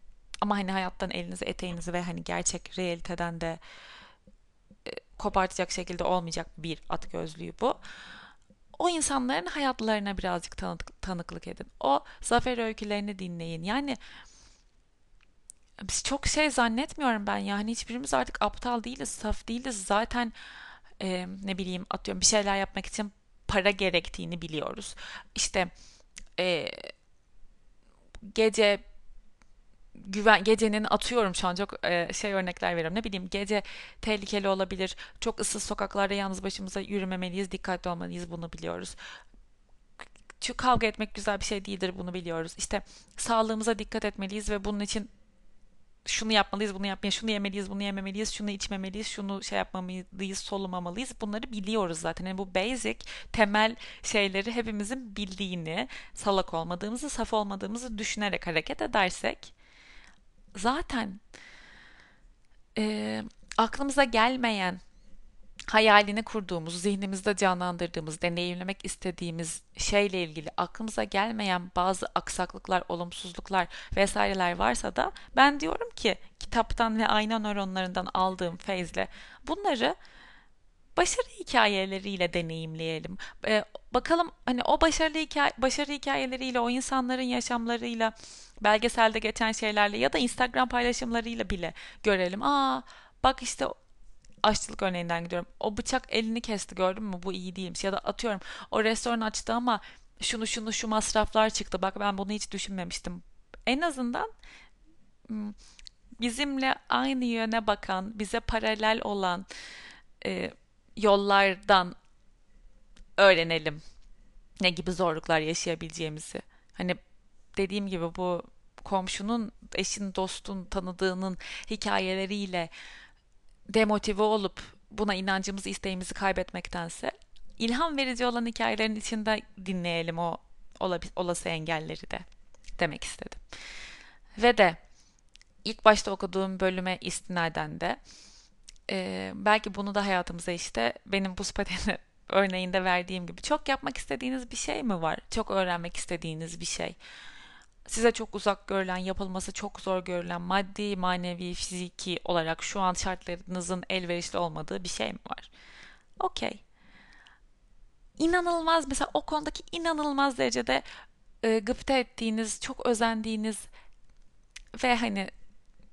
ama hani hayattan elinizi, eteğinizi ve hani gerçek realiteden de e, kopartacak şekilde olmayacak bir at gözlüğü bu. O insanların hayatlarına birazcık tanık, tanıklık edin. O zafer öykülerini dinleyin. Yani biz çok şey zannetmiyorum ben yani hiçbirimiz artık aptal değiliz, saf değiliz. Zaten e, ne bileyim atıyorum bir şeyler yapmak için para gerektiğini biliyoruz. İşte e, gece güven gecenin atıyorum şu an çok e, şey örnekler veriyorum. Ne bileyim gece tehlikeli olabilir. Çok ıssız sokaklarda yalnız başımıza yürümemeliyiz. Dikkatli olmalıyız. Bunu biliyoruz. Çünkü kavga etmek güzel bir şey değildir. Bunu biliyoruz. İşte sağlığımıza dikkat etmeliyiz ve bunun için şunu yapmalıyız, bunu yapmayı, şunu yemeliyiz, bunu yememeliyiz, şunu içmemeliyiz, şunu şey yapmamalıyız, solumamalıyız. Bunları biliyoruz zaten. Yani bu basic, temel şeyleri hepimizin bildiğini, salak olmadığımızı, saf olmadığımızı düşünerek hareket edersek zaten e, aklımıza gelmeyen hayalini kurduğumuz, zihnimizde canlandırdığımız, deneyimlemek istediğimiz şeyle ilgili aklımıza gelmeyen bazı aksaklıklar, olumsuzluklar vesaireler varsa da ben diyorum ki kitaptan ve ayna nöronlarından aldığım feyzle bunları başarı hikayeleriyle deneyimleyelim. Ee, bakalım hani o başarılı hikaye, başarı hikayeleriyle, o insanların yaşamlarıyla, belgeselde geçen şeylerle ya da Instagram paylaşımlarıyla bile görelim. Aa bak işte aşçılık örneğinden gidiyorum. O bıçak elini kesti gördün mü? Bu iyi değilmiş. Ya da atıyorum o restoran açtı ama şunu şunu şu masraflar çıktı. Bak ben bunu hiç düşünmemiştim. En azından bizimle aynı yöne bakan, bize paralel olan e, yollardan öğrenelim. Ne gibi zorluklar yaşayabileceğimizi. Hani dediğim gibi bu komşunun, eşin, dostun, tanıdığının hikayeleriyle demotive olup buna inancımızı, isteğimizi kaybetmektense ilham verici olan hikayelerin içinde dinleyelim o olası engelleri de demek istedim. Ve de ilk başta okuduğum bölüme istinaden de e, belki bunu da hayatımıza işte benim bu pateni örneğinde verdiğim gibi çok yapmak istediğiniz bir şey mi var? Çok öğrenmek istediğiniz bir şey size çok uzak görülen, yapılması çok zor görülen, maddi, manevi, fiziki olarak şu an şartlarınızın elverişli olmadığı bir şey mi var? Okey. İnanılmaz mesela o konudaki inanılmaz derecede e, gıpta ettiğiniz, çok özendiğiniz ve hani